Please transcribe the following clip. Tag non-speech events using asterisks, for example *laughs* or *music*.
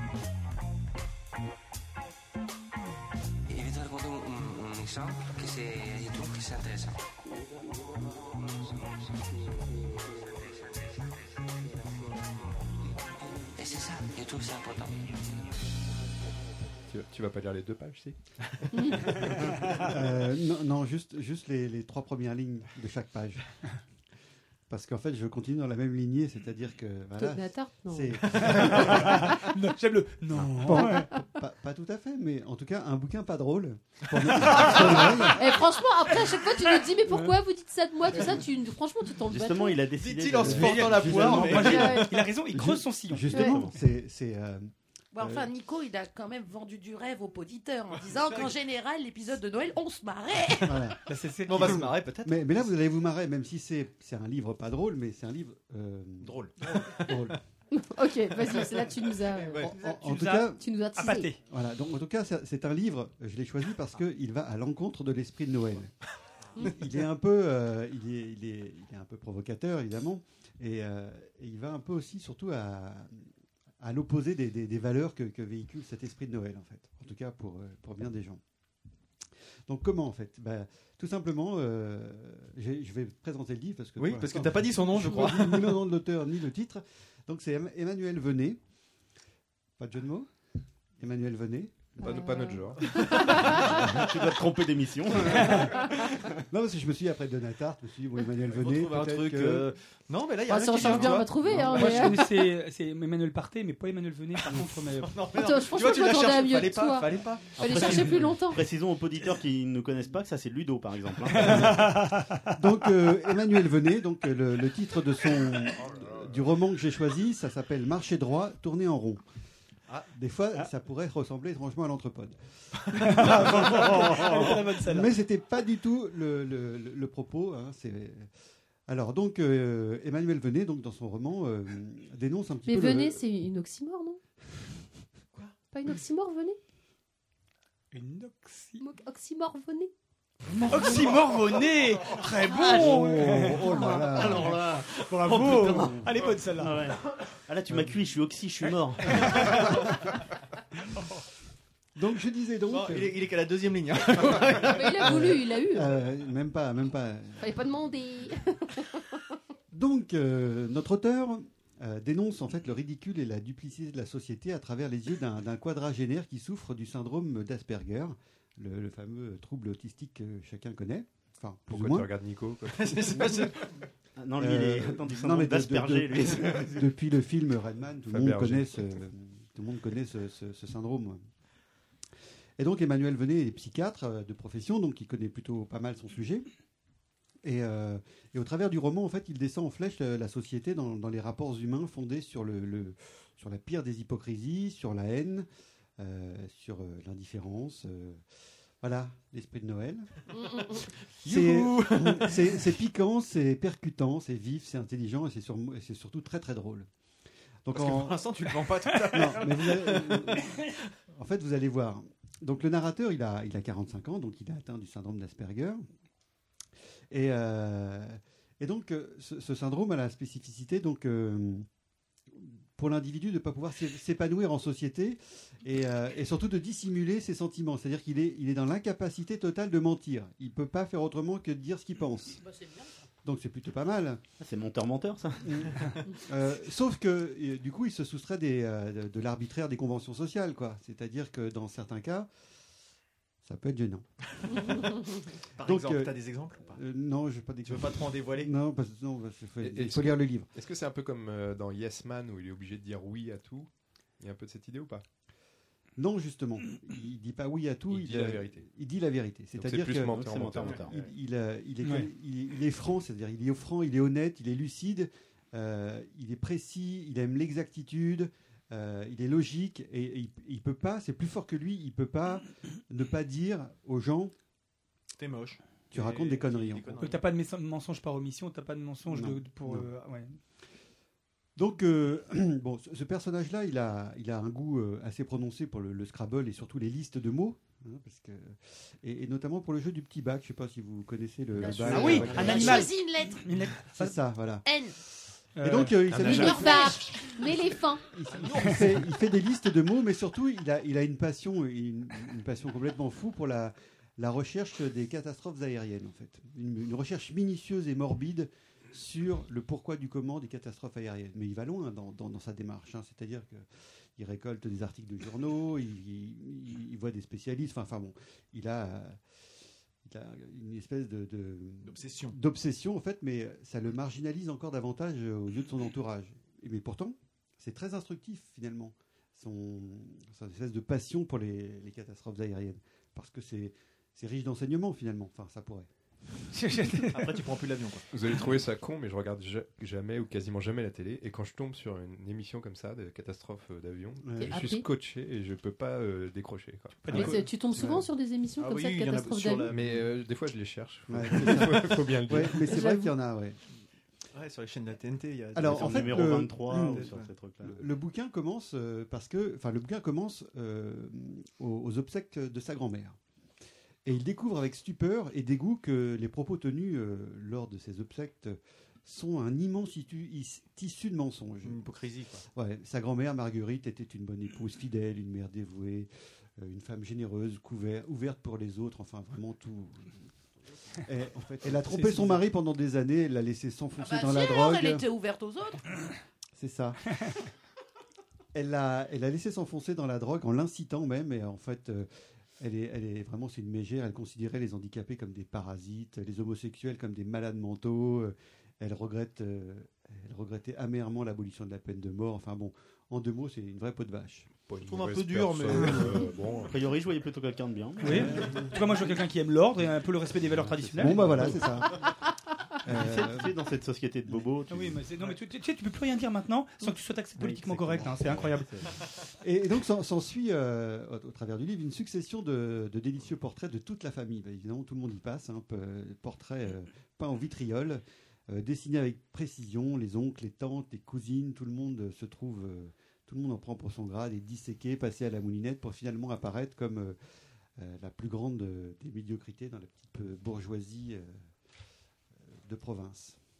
c'est je trouve que c'est intéressant. Et c'est ça, je trouve que c'est important. Tu, tu vas pas lire les deux pages, si Euh, non, non, juste, juste les, les trois premières lignes de chaque page. Parce qu'en fait, je continue dans la même lignée, c'est-à-dire que voilà, Toc la tarte, non. c'est *laughs* Non, J'aime le. Non. Bon. pas, pas tout à fait, mais en tout cas un bouquin pas *laughs* drôle. Pour Noël. Eh, franchement, après, à chaque fois, tu nous dis, mais pourquoi vous dites ça de moi Tout ça, tu, franchement, tu t'en bats. Justement, il a décidé. Dit-il de- en se portant la poire. mais- Moi, j'ai- Ouais. Il a raison, il creuse son sillon. Justement, c'est c'est, euh, Bon, enfin, Nico, il a quand même vendu du rêve aux auditeurs en disant *laughs* qu'en général, l'épisode de Noël, on se marrait. voilà. Bah, c'est- c'est- On va se marrer peut-être. mais, mais là vous allez vous marrer, même si c'est c'est un livre pas drôle, mais c'est un livre euh, Drôle. *laughs* drôle. Ok, vas-y, c'est là que tu nous as. En, en- Tu en nous tout as- cas, Tu nous as Ah, tissé. pâté. Voilà, donc en tout cas, c'est c'est un livre, je l'ai choisi parce qu'il va à l'encontre de l'esprit de *laughs* Noël. Il est un peu, euh, il, est, il, est, il est un peu provocateur, évidemment, et, euh, et il va un peu aussi, surtout, à, à l'opposé des, des- des valeurs que, que véhicule cet esprit de Noël, en fait, en tout cas pour, euh, pour bien des gens. Donc comment, en fait Bah, Tout simplement, euh, j'ai- je vais présenter le livre parce que... Oui, pour parce que l'instant, t'as pas dit son nom, je crois. Ni le nom de l'auteur, ni le titre. Donc c'est Em- Emmanuel Venet. Pas de jeu de mots Emmanuel Venet. pas, pas notre *laughs* genre. hein. Tu dois te tromper d'émission. Non, parce que je me suis dit, après Donatart, je me suis dit, bon, Emmanuel On Venet. trouve un peut-être truc. que- euh, Non, mais là, il y a Ah, si rien on qui change vient, bien, on toi. va trouver. hein, Moi, mais, je euh, connaissais c'est Emmanuel Parté, mais pas Emmanuel Venet, par contre. mais- Non, mais non. Attends, je Tu pense vois, que tu je la m'attendais à cherches. mieux Fallait que pas, toi. fallait pas. Fallait Après, chercher c'est- plus longtemps. Précisons aux auditeurs qui ne connaissent pas que ça, c'est Ludo, par exemple. hein. *laughs* Donc, euh, Emmanuel Venet, donc, euh, le, le titre de son, du roman que j'ai choisi, ça s'appelle Marcher droit, tourner en rond. Ah. Des fois, ça pourrait ressembler étrangement à l'anthropode. Elle est très bonne, celle-là. Mais c'était pas du tout le, le- le- le propos. hein, c'est- Alors, donc, euh, Emmanuel Venet, donc, dans son roman, euh, dénonce un petit Mais peu. le- venez, c'est une oxymore, non Pas une oxymore, venez Une oxy- Mo- Oxymore, venez Oxymore au nez Très Oh, bon Ah, oh là *laughs* là. Alors là, Bravo Allez, bonne celle-là. ah ouais. Ah là, tu m'as cuit, je suis oxy, je suis mort. Donc, je disais donc. Bon, Il est- il est qu'à la deuxième ligne. hein. Mais Il a voulu, il a eu. euh, même pas, même pas. Fallait pas demander. Donc, euh, notre auteur euh, dénonce en fait le ridicule et la duplicité de la société à travers les yeux d'un d'un quadragénaire qui souffre du syndrome d'Asperger, le, le fameux trouble autistique que chacun connaît. Enfin, plus ou Pourquoi tu moins. regardes Nico *laughs* quoi Ah Non, lui, il est Euh, dans du non, syndrome mais de- de- d'Asperger, de- lui. *laughs* Depuis le film Redman, tout le monde Fabergé. connaît ce, tout le monde connaît ce, ce- ce syndrome. Et donc Emmanuel Venet est psychiatre euh, de profession, donc il connaît plutôt pas mal son sujet. Et, euh, et au travers du roman, en fait, il descend en flèche euh, la société dans, dans les rapports humains fondés sur, le, le- sur la pire des hypocrisies, sur la haine, euh, sur euh, l'indifférence. euh, voilà, l'esprit de Noël. C'est Youhou *laughs* c'est- c'est piquant, c'est percutant, c'est vif, c'est intelligent et c'est sur- et c'est surtout très très drôle. Donc Parce que en- pour l'instant, tu le vends pas tout à non, mais vous allez- euh, en fait, vous allez voir. Donc le narrateur, il a, il a 45 ans, donc il est atteint du syndrome d'Asperger. Et, euh, et donc euh, ce, ce syndrome a la spécificité donc euh, pour l'individu de ne pas pouvoir s'é- s'épanouir en société et, euh, et surtout de dissimuler ses sentiments. C'est-à-dire qu'il est, il est dans l'incapacité totale de mentir. Il ne peut pas faire autrement que de dire ce qu'il pense. Bah, c'est bien. *laughs* ça. Donc c'est plutôt pas mal. Ah, C'est menteur-menteur, ça. Euh, sauf que euh, du coup, il se soustrait des, euh, de, de l'arbitraire des conventions sociales, quoi. C'est-à-dire que dans certains cas, ça peut être gênant. Par Donc, exemple, euh, t'as des exemples ou pas Euh, non, je pas Tu veux d'exemple. pas trop en dévoiler Non, parce que non, parce qu'il faut, Et- il est-ce faut lire le livre. Est-ce que c'est un peu comme euh, dans Yes Man où il est obligé de dire oui à tout Il y a un peu de cette idée ou pas Non, justement, il dit pas oui à tout. Mm. Il dit la euh, vérité. Il dit la vérité. Donc C'est-à-dire plus que menteur, c'est menteur, menteur, menteur. il, il, euh, il est, Ouais. il- il est franc, c'est-à-dire il est franc, il est honnête, il est lucide, euh, il est précis, il aime l'exactitude, euh, il est logique et, et il, il peut pas, c'est plus fort que lui, il peut pas ne pas dire aux gens T'es moche. Tu racontes des conneries, en fait. Donc, hein. Euh, T'as pas de mes- mensonge par omission, t'as pas de mensonge Non. de- de- pour. Non. euh, ouais. Donc, euh, *clears throat* bon, ce ce personnage-là, il a, il a un goût euh, assez prononcé pour le, le Scrabble et surtout les listes de mots. hein, parce que, et, et notamment pour le jeu du petit bac. Je ne sais pas si vous connaissez le, le bac. sûr. Ah oui, Le bac- un Il a animal. choisi une lettre. Une lettre- C'est ça, voilà. N. euh, et donc, euh, il un s'agit Mais Une je- urbar, un éléphant. Il, il fait, il fait des listes de mots, mais surtout, il a, il a une passion, une, une passion complètement fou pour la, la recherche des catastrophes aériennes, en fait. Une, une recherche minutieuse et morbide sur le pourquoi du comment des catastrophes aériennes. Mais il va loin dans, dans- dans sa démarche, hein. c'est-à-dire que il récolte des articles de journaux, il, il- il voit des spécialistes, enfin, enfin bon, il a, euh, il a une espèce de- de, D'obsession. d'obsession en fait, mais ça le marginalise encore davantage euh, aux yeux de son entourage. Et- Mais pourtant, c'est très instructif finalement, son, son espèce de passion pour les, les catastrophes aériennes, parce que c'est c'est riche d'enseignement finalement. Enfin, ça pourrait. Après, tu prends plus l'avion, quoi. Vous allez trouver ça con, mais je regarde ja- jamais ou quasiment jamais la télé. Et quand je tombe sur une émission comme ça, de catastrophes euh, d'avion, Ouais. je Happé Ah, suis scotché et je peux pas euh, décrocher. quoi. Mais c'est- tu tombes souvent Ouais. sur des émissions Ah comme oui, ça de il y en a catastrophes sur la- d'avion. Mais euh, des fois, je les cherche. Faut, *laughs* Ouais, faut- faut bien le dire. Ouais, mais c'est vrai J'avoue. qu'il y en a. Ouais. Ouais, sur les chaînes de la TNT, il y a. Alors, des- en en fait, numéro le- 23 Mm. ou sur ces trucs-là. Le, le bouquin commence euh, parce que, enfin, le bouquin commence euh, aux, aux obsèques de sa grand-mère. Et il découvre avec stupeur et dégoût que les propos tenus euh, lors de ces obsèques sont un immense titu- is- tissu de mensonges. une hypocrisie, quoi. Ouais, sa grand-mère Marguerite était une bonne épouse fidèle, une mère dévouée, euh, une femme généreuse, couver- ouverte pour les autres, enfin vraiment tout. Et, en fait, elle a trompé son mari pendant des années, elle l'a laissé Ah s'enfoncer bah dans si, la alors, drogue. elle était ouverte *laughs* aux autres. C'est ça. *laughs* elle l'a elle a laissé s'enfoncer dans la drogue en l'incitant même. Et en fait, euh, elle, est, elle est vraiment, c'est une mégère. Elle considérait les handicapés comme des parasites, les homosexuels comme des malades mentaux. Euh, Elle regrette, euh, elle regrettait amèrement l'abolition de la peine de mort. Enfin bon, en deux mots, c'est une vraie peau de vache. Pas une trouve un peu mauvaise dur, mais- personne, euh, bon. A priori, je voyais plutôt quelqu'un de bien. Euh, Oui. Euh, En tout cas, moi, je vois quelqu'un qui aime l'ordre et un peu le respect des valeurs traditionnelles. Bon bah voilà, c'est ça. *laughs* *laughs* Tu sais- Euh, tu sais, dans cette société de bobos, tu Ah oui, mais c'est- non, mais tu, tu sais, tu peux plus rien dire maintenant sans que tu sois taxé Oui, politiquement exactement. correct. hein, c'est incroyable. Et, et donc s'en- s'ensuit, euh, au, au travers du livre, une succession de, de délicieux portraits de toute la famille. Bah, évidemment, tout le monde y passe. Hein, pe- portraits euh, peints en vitriol, euh, dessinés avec précision. Les oncles, les tantes, les cousines, tout le monde euh, se trouve, euh, tout le monde en prend pour son grade, est disséqué, passé à la moulinette pour finalement apparaître comme euh, euh, la plus grande euh, des médiocrités dans la petite euh, bourgeoisie euh, euh, de province.